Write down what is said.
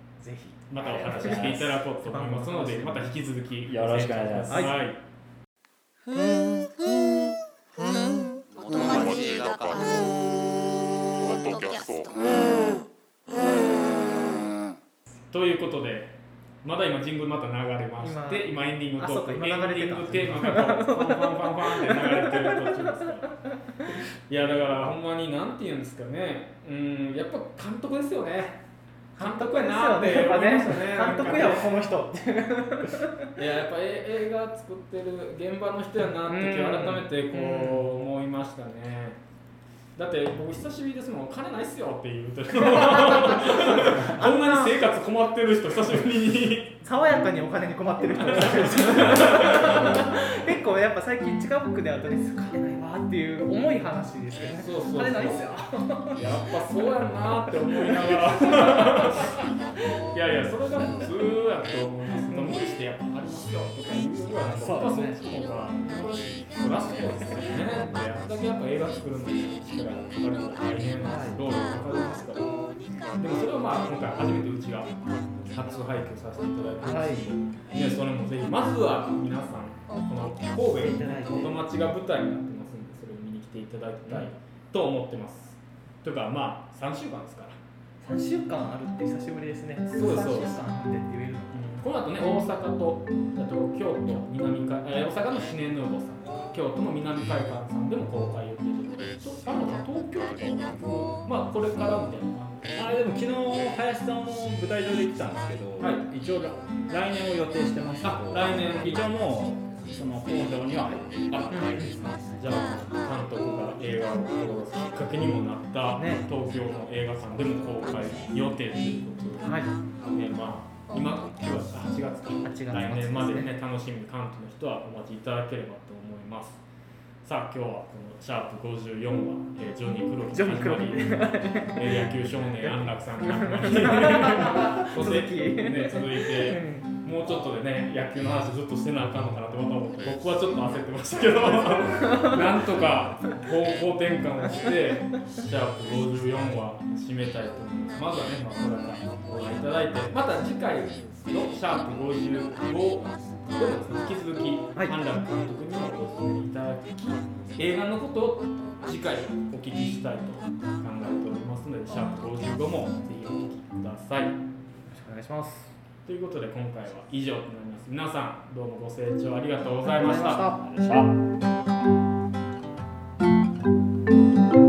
ぜひまたお話ししていただこうと思いますのでまた引き続きよろしくお願いしますはい、元町映画館ポッドキャストということでまだ今ジングルまた流れまして今エンディングとあそうか今流エンデれてたィングテーマがこうファンファンファンファンって流れてる途中ですから いやだからほんまになんて言うんですかねうんやっぱ監督ですよね監督やなってやっぱ思いまねしたね監督やわこの人いややっぱえ映画作ってる現場の人やなって今日改めてこう思いましたねだって僕久しぶりですもん金ないっすよって言う とこんなに生活困ってる人久しぶりに爽やかにお金に困ってる人もいたし 結構やっぱ最近近くで会うとね「金ないわ」っていう重い話ですよねそうそうそう金ないっすよやっぱそうやんなって思いながらいやいやそれが普通やと思います無理してやっぱありますよとか言うよりはそうですそっちの方がそらそうですよねあんだけやっぱ映画作るのに力がかかるのが大変な労力がかかりますからでもそれをまあ今回初めてうちが初配給させていただいてはいいやそれもぜひまずは皆さんこの神戸元町が舞台になってますんでそれを見に来ていただきたいと思ってますというかまあ3週間ですから3週間あるって久しぶりですねそうそう3週間あってって言えるのこの後ね大阪とあと京都南海、えー大阪のシネヌーボーさん京都の南海館さんでも公開予定ということであるのか東京とかもまあこれからみたいなあでも昨日林さんも舞台上で来たんですけど、は一応来年を予定してますけあど来年一応もうその本上には入ってるあじゃあ監督が映画を志すきっかけにもなったね東京の映画館でも公開予定ということはいで、ねまあ、今今日は8月か8月末来年までですね楽しみに関東の人はお待ちいただければと思いますさあ今日はこの「シャープ #54 は」えージョニー・クロキジョニー黒木えー野球少年安楽さんに始まり そし続きて、ね、続いて。うんもうちょっとでね、野球の話ずっとしてなあかんのかなってまた思って、僕はちょっと焦ってましたけ ど、なんとか方向転換をして、シャープ54は締めたいと思います。まずはね、まあ、これからご覧いただいて、また次回のシャープ55でも引き続き、はい安楽監督にもお勧めいただき、映画のことを次回お聞きしたいと考えておりますので、シャープ55もぜひお聞きください。よろしくお願いしますということで今回は以上となります皆さんどうもご清聴ありがとうございましたあありがとうございました